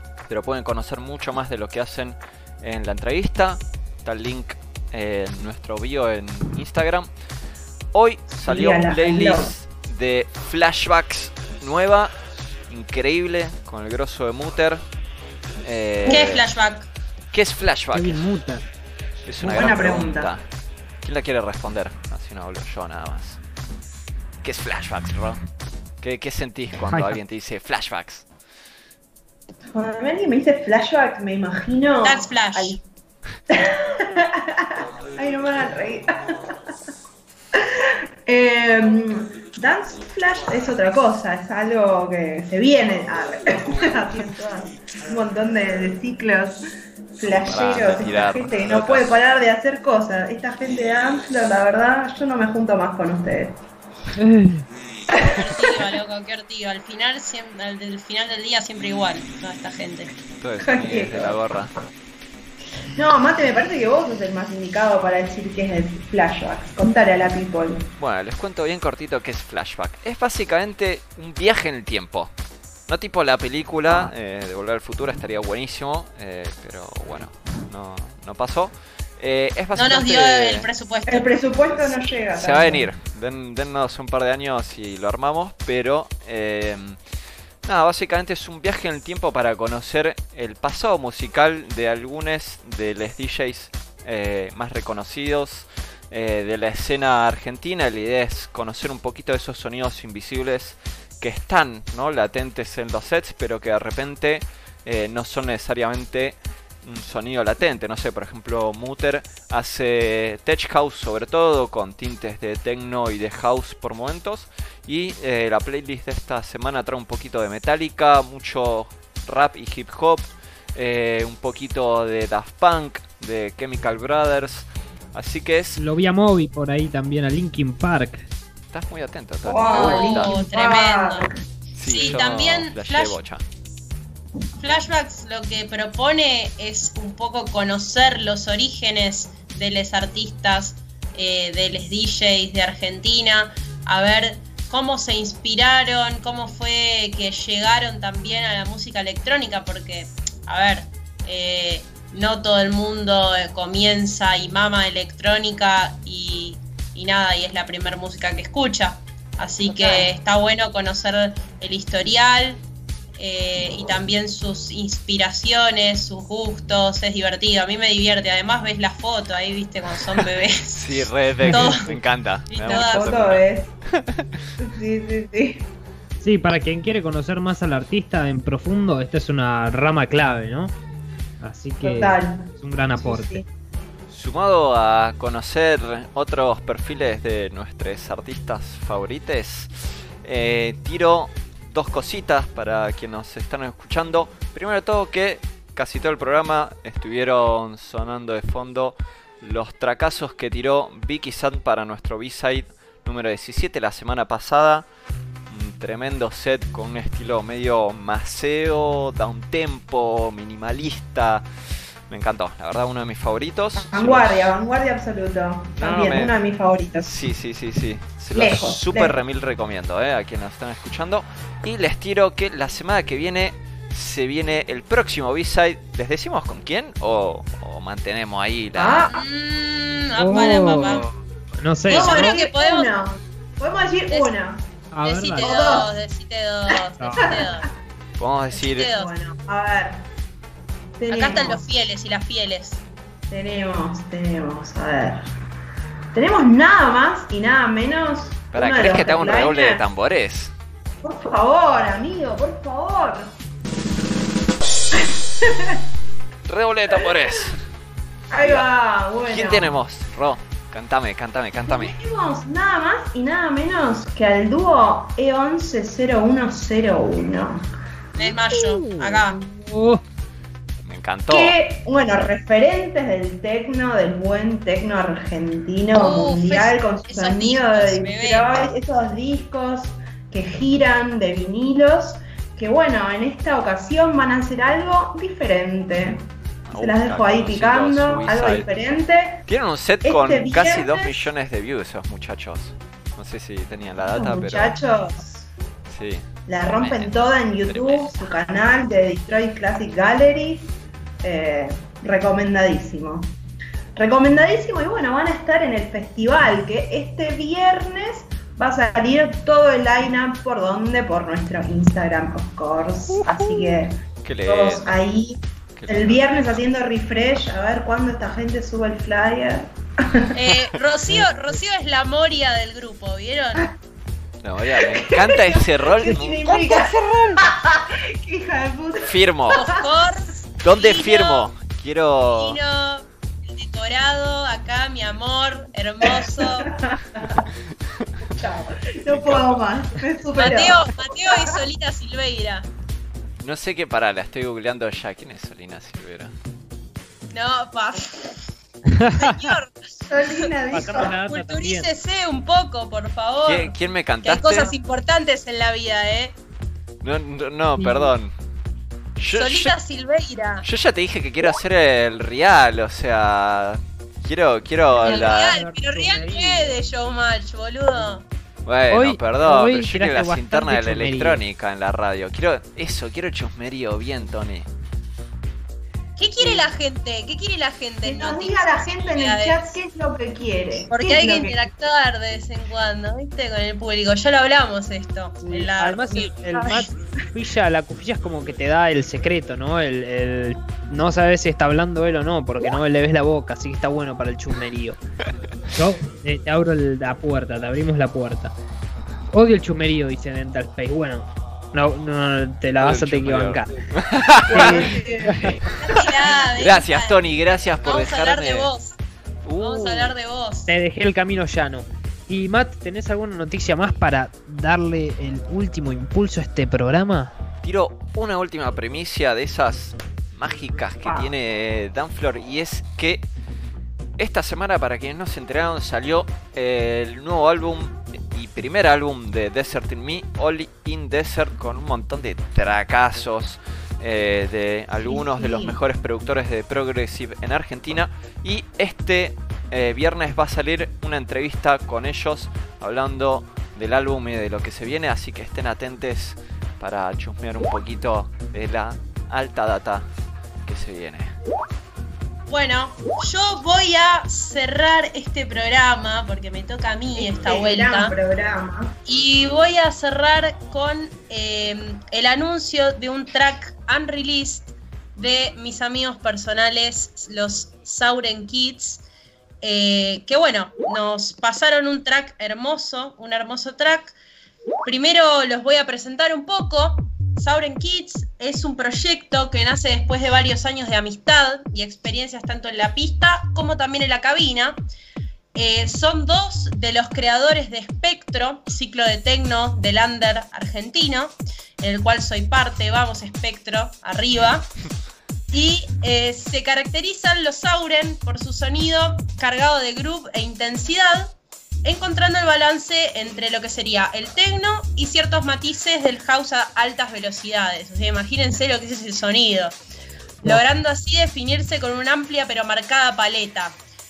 pero pueden conocer mucho más de lo que hacen en la entrevista, está el link en nuestro bio en Instagram. Hoy salió un playlist de flashbacks nueva, increíble, con el grosso de Muter. Eh, ¿Qué es flashback? ¿Qué es flashback? Kevin Muta. Es una buena pregunta. pregunta. ¿Quién la quiere responder? Así no hablo yo nada más. ¿Qué es flashbacks, Ro? ¿Qué, qué sentís cuando Ay, alguien te dice flashbacks? Cuando alguien me dice flashback, me imagino. That's Flash. al- Ay, no me van a reír. Em, Dance Flash es otra cosa, es algo que se viene a haciendo un montón de, de ciclos flasheros, esta tirar gente que no puede parar de hacer cosas. Esta gente de Dance, la verdad, yo no me junto más con ustedes. Loco, qué. Al final, siempre, al del final del día siempre igual, toda esta gente. Todo la gorra. No, Mate, me parece que vos sos el más indicado para decir qué es el flashback. Contale a la people. Bueno, les cuento bien cortito qué es flashback. Es básicamente un viaje en el tiempo. No tipo la película eh, de Volver al Futuro, estaría buenísimo, eh, pero bueno, no, no pasó. Eh, es No nos dio el presupuesto. El presupuesto no llega. Se va a venir. Den, dennos un par de años y lo armamos. Pero eh, nada, básicamente es un viaje en el tiempo para conocer el pasado musical de algunos de los DJs eh, más reconocidos eh, de la escena argentina. La idea es conocer un poquito de esos sonidos invisibles que están latentes en los sets, pero que de repente eh, no son necesariamente un sonido latente. No sé, por ejemplo, Muter hace tech house sobre todo, con tintes de techno y de house por momentos. Y eh, la playlist de esta semana trae un poquito de Metallica, mucho rap y hip hop. eh, un poquito de Daft Punk, de Chemical Brothers. Así que es. Lo vi a Moby por ahí también, a Linkin Park. Estás muy atento, Tony. Wow, tremendo. Sí, Sí, también Flash-. Flashbacks lo que propone es un poco conocer los orígenes de los artistas, eh, de los DJs de Argentina, a ver cómo se inspiraron, cómo fue que llegaron también a la música electrónica, porque, a ver, eh, no todo el mundo eh, comienza y mama electrónica y, y nada, y es la primera música que escucha. Así Total. que está bueno conocer el historial, eh, y también sus inspiraciones, sus gustos, es divertido, a mí me divierte, además ves la foto ahí, viste, cuando son bebés. Sí, re de- Todo. me encanta. Y me. Foto es. Sí, sí, sí. Sí, para quien quiere conocer más al artista en profundo, esta es una rama clave, ¿no? Así que Total. es un gran Sí, aporte. sí. Sumado a conocer otros perfiles de nuestros artistas favorites, eh, tiro dos cositas para quienes nos están escuchando. Primero de todo que casi todo el programa estuvieron sonando de fondo los tracazos que tiró Vicky Sand para nuestro B-Side número 17 la semana pasada. Un tremendo set con un estilo medio maceo, da un tempo, minimalista. Me encantó, la verdad uno de mis favoritos. Vanguardia, vanguardia absoluto. También, me- uno de mis favoritos. Sí, sí, sí, sí. Se Lejos, los super lejos. remil recomiendo, eh, a quienes nos están escuchando. Y les tiro que la semana que viene se viene el próximo B-Side. ¿Les decimos con quién? ¿O, o mantenemos ahí la.? Ah, Mm, ah, para, papá. No sé. Yo podemos creo decir que podemos- uno. Podemos decir Des- una. A Decite dos, decite dos, No. decite dos. Podemos decir. Decite dos. Bueno, a ver. Tenemos, Acá están los fieles y las fieles. tenemos, tenemos, a ver. Tenemos nada más y nada menos. ¿Para de crees que te haga un redoble de tambores? Por favor, amigo, por favor. Redoble de tambores. Ahí va, bueno. ¿Quién tenemos? Ro, cántame, cántame, cántame. Tenemos nada más y nada menos que al dúo E E110101. Es mayo, acá. Uh, encantó. Que, bueno, referentes del tecno, del buen tecno argentino Uf, mundial, es- con su esos sonido de. Detroit, esos discos que giran de vinilos, que bueno, en esta ocasión van a hacer algo diferente. Se las dejo ahí picando, algo diferente. Tienen un set Este con casi viernes- 2 millones de views esos muchachos. No sé si tenían la data, Los pero. muchachos Sí. la rompen Tremendo, toda en YouTube, tremendo. su canal de Detroit Classic Gallery. Eh, recomendadísimo. Recomendadísimo y bueno, van a estar en el festival que este viernes va a salir todo el lineup por donde, por nuestro Instagram, of course. Así que le. todos ahí. El le- viernes haciendo refresh, a ver cuándo esta gente sube el flyer. Eh, Rocío, Rocío es la Moria del grupo, ¿vieron? No, ya, me encanta ese rol. ¿Qué me significa? ¡Qué hija de puta! Firmo. Of course. ¿Dónde Vino, firmo? Quiero. Vino, el decorado, acá, mi amor, hermoso. Chao. No puedo más. Me superó. Mateo, Mateo y Solita Silveira. No sé qué para, la estoy googleando ya. ¿Quién es Solina Silvera? No, pa. Señor, Solina dijo. culturícese un poco, por favor. ¿Quién, quién me Que hay cantaste? cosas importantes en la vida, ¿eh? No, no, no, perdón. Yo, Solita yo- Silveira. yo ya te dije que quiero hacer el real, o sea. Quiero, quiero El la. real, pero real que es de Showmatch, boludo. Bueno, Hoy- perdón, hoy pero yo quiero las internas de la electrónica en la radio. Quiero eso, quiero chusmerío bien, Tony. ¿Qué quiere la gente? ¿Qué quiere la gente Que nos diga la gente en el chat qué es lo que quiere. Porque ¿Qué es hay que interactuar de vez en cuando, ¿viste? Con el público. Ya lo hablamos esto. en la- Además, el, el Matt Cufilla, la cufilla es como que te da el secreto, ¿no? El, el- no sabes si está hablando él o no, porque no le ves la boca, así que está bueno para el chumerío. Yo eh, te abro el- la puerta, te abrimos la puerta. Odio el chumerío, dice Dental Space. Bueno, no, no te la vas a tener que bancar. Gracias. Tony, gracias por Vamos a hablar de vos. Vamos Uh, a hablar de vos. Te dejé el camino llano. Y Matt, ¿tenés alguna noticia más para darle el último impulso a este programa? Tiro una última primicia de esas mágicas que Pa. tiene Danflor y es que esta semana, para quienes no se enteraron, salió el nuevo álbum y primer álbum de Desert in Me, All in Desert, con un montón de tracazos eh, de algunos de los mejores productores de Progressive en Argentina. Y este eh, viernes va a salir una entrevista con ellos hablando del álbum y de lo que se viene, así que estén atentos para chusmear un poquito de la alta data que se viene. Bueno, yo voy a cerrar este programa porque me toca a mí esta Este vuelta. gran programa. Y voy a cerrar con eh, el anuncio de un track unreleased de mis amigos personales, los Sauren Kids. eh, que bueno, nos pasaron un track hermoso, un hermoso track. Primero los voy a presentar un poco. Sauren Kids es un proyecto que nace después de varios años de amistad y experiencias tanto en la pista como también en la cabina. Eh, son dos de los creadores de Spectro, ciclo de tecno del under argentino, en el cual soy parte, vamos Spectro, arriba. Y eh, se caracterizan los Sauren por su sonido cargado de groove e intensidad, encontrando el balance entre lo que sería el tecno y ciertos matices del house a altas velocidades. O sea, imagínense lo que es ese sonido, logrando así definirse con una amplia pero marcada paleta.